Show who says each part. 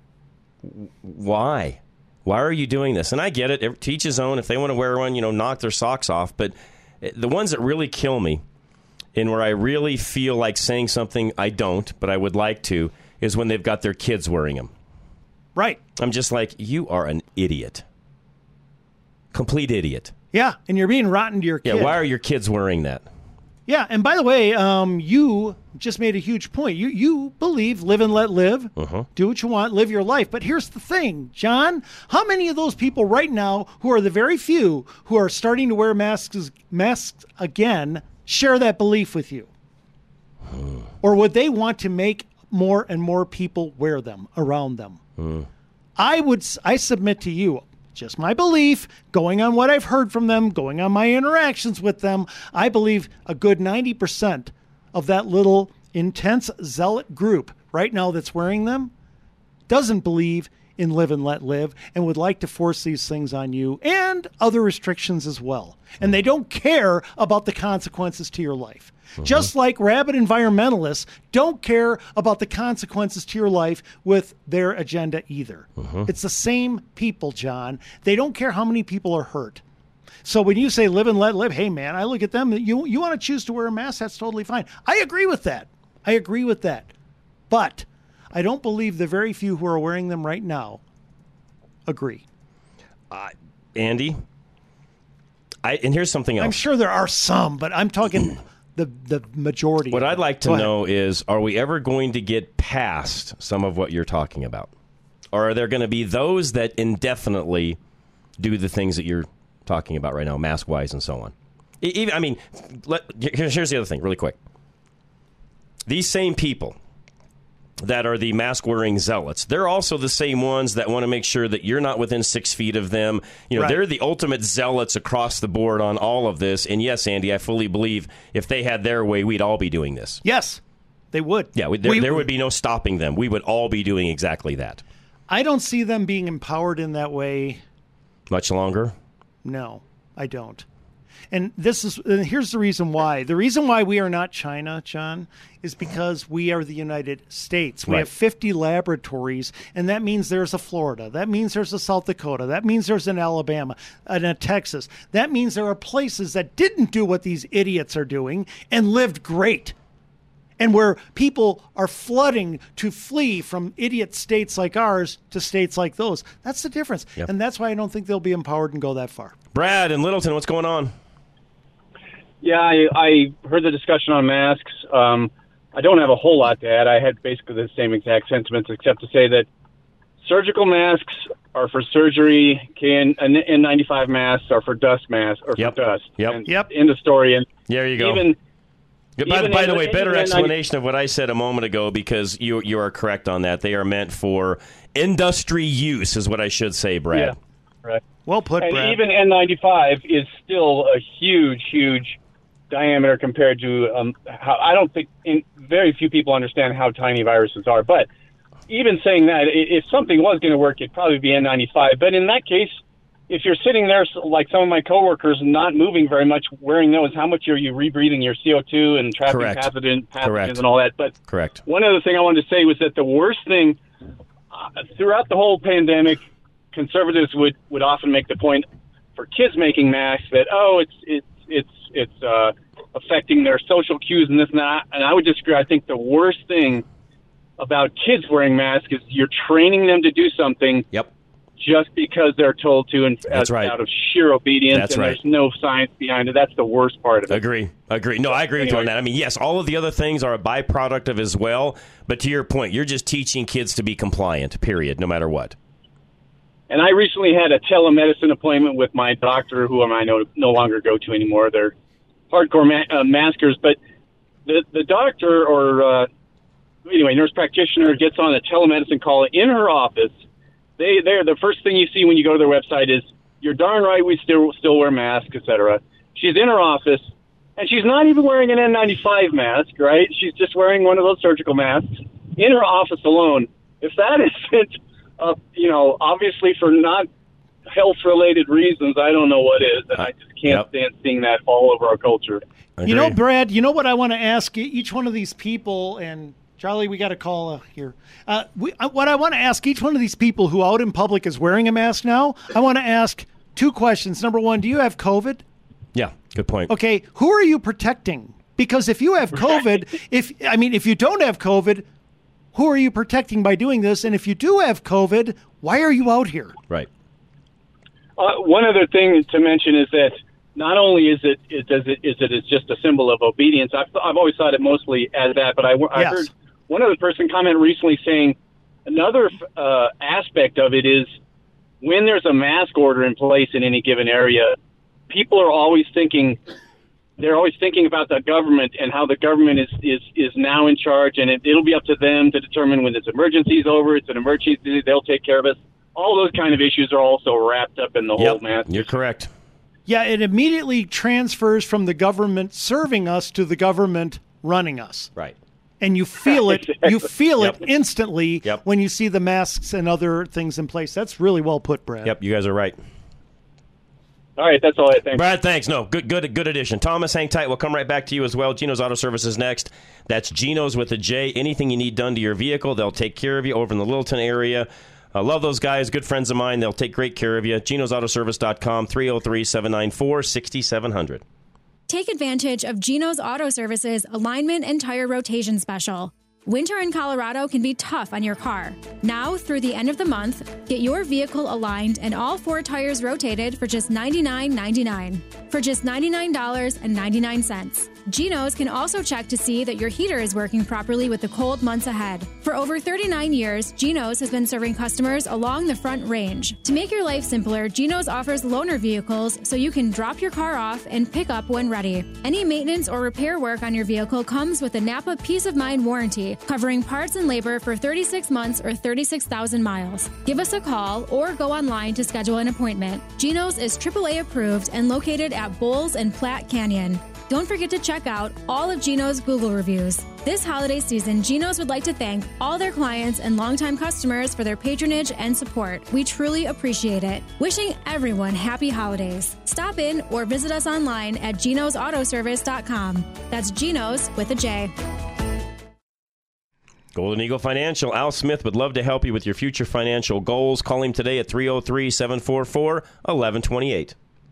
Speaker 1: why? Why are you doing this? And I get it. To each his own. If they want to wear one, you know, knock their socks off. But eh, the ones that really kill me, and where I really feel like saying something I don't, but I would like to, is when they've got their kids wearing them.
Speaker 2: Right.
Speaker 1: I'm just like, you are an idiot. Complete idiot.
Speaker 2: Yeah, and you're being rotten to your
Speaker 1: kids.
Speaker 2: Yeah,
Speaker 1: why are your kids wearing that?
Speaker 2: Yeah, and by the way, um, you just made a huge point. You you believe live and let live.
Speaker 1: Uh-huh.
Speaker 2: Do what you want, live your life. But here's the thing, John. How many of those people right now, who are the very few who are starting to wear masks masks again, share that belief with you? or would they want to make more and more people wear them around them? I would I submit to you just my belief going on what I've heard from them, going on my interactions with them, I believe a good 90% of that little intense zealot group right now that's wearing them doesn't believe in Live and Let Live and would like to force these things on you and other restrictions as well. And they don't care about the consequences to your life. Uh-huh. Just like rabid environmentalists don't care about the consequences to your life with their agenda either. Uh-huh. It's the same people, John. They don't care how many people are hurt. So when you say live and let live, hey man, I look at them. You you want to choose to wear a mask? That's totally fine. I agree with that. I agree with that. But I don't believe the very few who are wearing them right now agree.
Speaker 1: Uh, Andy, I and here's something else.
Speaker 2: I'm sure there are some, but I'm talking the the majority.
Speaker 1: What I'd like to
Speaker 2: Go ahead.
Speaker 1: know is are we ever going to get past some of what you're talking about? Or are there going to be those that indefinitely do the things that you're talking about right now, mask wise and so on? Even, I mean, let, here's the other thing, really quick. These same people that are the mask wearing zealots, they're also the same ones that want to make sure that you're not within six feet of them. You know,
Speaker 2: Right.
Speaker 1: they're the ultimate zealots across the board on all of this. And yes, Andy, I fully believe if they had their way, we'd all be doing this.
Speaker 2: Yes, they would.
Speaker 1: Yeah, we, there,
Speaker 2: We-
Speaker 1: there would be no stopping them. We would all be doing exactly that.
Speaker 2: I don't see them being empowered in that way.
Speaker 1: Much longer.
Speaker 2: No, I don't. And this is and here's the reason why. The reason why we are not China, John, is because we are the United States. We
Speaker 1: Right.
Speaker 2: have 50 laboratories, and that means there's a Florida. That means there's a South Dakota. That means there's an Alabama and a Texas. That means there are places that didn't do what these idiots are doing and lived great. And where people are flooding to flee from idiot states like ours to states like those. That's the difference.
Speaker 1: Yep.
Speaker 2: And that's why I don't think they'll be empowered and go that far.
Speaker 1: Brad and Littleton, what's going on?
Speaker 3: Yeah, I, I heard the discussion on masks. Um, I don't have a whole lot to add. I had basically the same exact sentiments, except to say that surgical masks are for surgery. Can N95 masks are for dust masks or for dust.
Speaker 1: Yep.
Speaker 3: And yep. End of story. And
Speaker 1: there you go.
Speaker 3: Even
Speaker 1: By, by
Speaker 3: in
Speaker 1: the way, better explanation of what I said a moment ago because you you are correct on that. They are meant for industry use, is what I should say, Brad.
Speaker 3: Yeah. Right.
Speaker 2: Well put,
Speaker 3: and
Speaker 2: Brad.
Speaker 3: even N95 is still a huge, huge diameter compared to um, how I don't think in, very few people understand how tiny viruses are. But even saying that, if something was going to work, it'd probably be N95. But in that case, if you're sitting there like some of my coworkers, not moving very much, wearing those, how much are you rebreathing your CO2 and trapping
Speaker 1: Correct.
Speaker 3: pathogen, pathogens
Speaker 1: Correct.
Speaker 3: and all that? But
Speaker 1: Correct.
Speaker 3: one other thing I wanted to say was that the worst thing uh, throughout the whole pandemic, conservatives would, would often make the point for kids making masks that oh it's it's it's it's uh, affecting their social cues and this and that. And I would disagree. I think the worst thing about kids wearing masks is you're training them to do something.
Speaker 1: Yep.
Speaker 3: Just because they're told to, and
Speaker 1: That's
Speaker 3: out,
Speaker 1: right.
Speaker 3: out of sheer obedience,
Speaker 1: That's
Speaker 3: and
Speaker 1: right.
Speaker 3: there's no science behind it. That's the worst part of it.
Speaker 1: Agree. Agree. No, I agree with you on that. I mean, yes, all of the other things are a byproduct of as well. But to your point, you're just teaching kids to be compliant, period, no matter what.
Speaker 3: And I recently had a telemedicine appointment with my doctor, who I no, no longer go to anymore. They're hardcore ma- uh, maskers, but the the doctor or uh, anyway, nurse practitioner gets on a telemedicine call in her office. They they're the first thing you see when you go to their website is you're darn right we still still wear masks, etc. She's in her office and she's not even wearing an N95 mask, right? She's just wearing one of those surgical masks in her office alone. If that isn't, uh, you know, obviously for not health related reasons, I don't know what is, and I just can't stand seeing that all over our culture.
Speaker 2: You know, Brad, you know what I want to ask e- each one of these people, and Charlie, we got a call uh, here. Uh, we, uh, what I want to ask each one of these people who out in public is wearing a mask now, I want to ask two questions. Number one, do you have COVID?
Speaker 1: Yeah, good point.
Speaker 2: Okay, who are you protecting? Because if you have COVID, if I mean, if you don't have COVID, who are you protecting by doing this? And if you do have COVID, why are you out here?
Speaker 1: Right.
Speaker 3: Uh, one other thing to mention is that not only is it, it does it is it is just a symbol of obedience. I've I've always thought it mostly as that, but I, I
Speaker 2: Yes.
Speaker 3: heard one other person comment recently saying another uh, aspect of it is when there's a mask order in place in any given area, people are always thinking they're always thinking about the government and how the government is is is now in charge, and it, it'll be up to them to determine when this emergency is over. It's an emergency; they'll take care of us. All those kind of issues are also wrapped up in the whole
Speaker 1: Yep,
Speaker 3: mask.
Speaker 1: you're correct.
Speaker 2: Yeah, it immediately transfers from the government serving us to the government running us.
Speaker 1: Right.
Speaker 2: and you feel it. You feel it instantly when you see the masks and other things in place. That's really well put, Brad.
Speaker 1: Yep, you guys are right.
Speaker 3: All right, that's all I think.
Speaker 1: Brad, thanks. No, good, good, good addition. Thomas, hang tight. We'll come right back to you as well. Geno's Auto Service is next. That's Geno's with a J. Anything you need done to your vehicle, they'll take care of you over in the Littleton area. I love those guys. Good friends of mine. They'll take great care of you. Geno'sAutoservice.com, 303 794 6700.
Speaker 4: Take advantage of Geno's Auto Services alignment and tire rotation special. Winter in Colorado can be tough on your car. Now, through the end of the month, get your vehicle aligned and all four tires rotated for just $99.99. For just $99.99. Geno's can also check to see that your heater is working properly with the cold months ahead. For over 39 years, Geno's has been serving customers along the front range. To make your life simpler, Geno's offers loaner vehicles so you can drop your car off and pick up when ready. Any maintenance or repair work on your vehicle comes with a Napa Peace of Mind warranty, covering parts and labor for 36 months or 36,000 miles. Give us a call or go online to schedule an appointment. Geno's is AAA approved and located at Bowles and Platte Canyon. Don't forget to check out all of Gino's Google reviews. This holiday season, Gino's would like to thank all their clients and longtime customers for their patronage and support. We truly appreciate it. Wishing everyone happy holidays. Stop in or visit us online at ginosautoservice.com. That's Gino's with a J.
Speaker 1: Golden Eagle Financial. Al Smith would love to help you with your future financial goals. Call him today at 303 744 1128.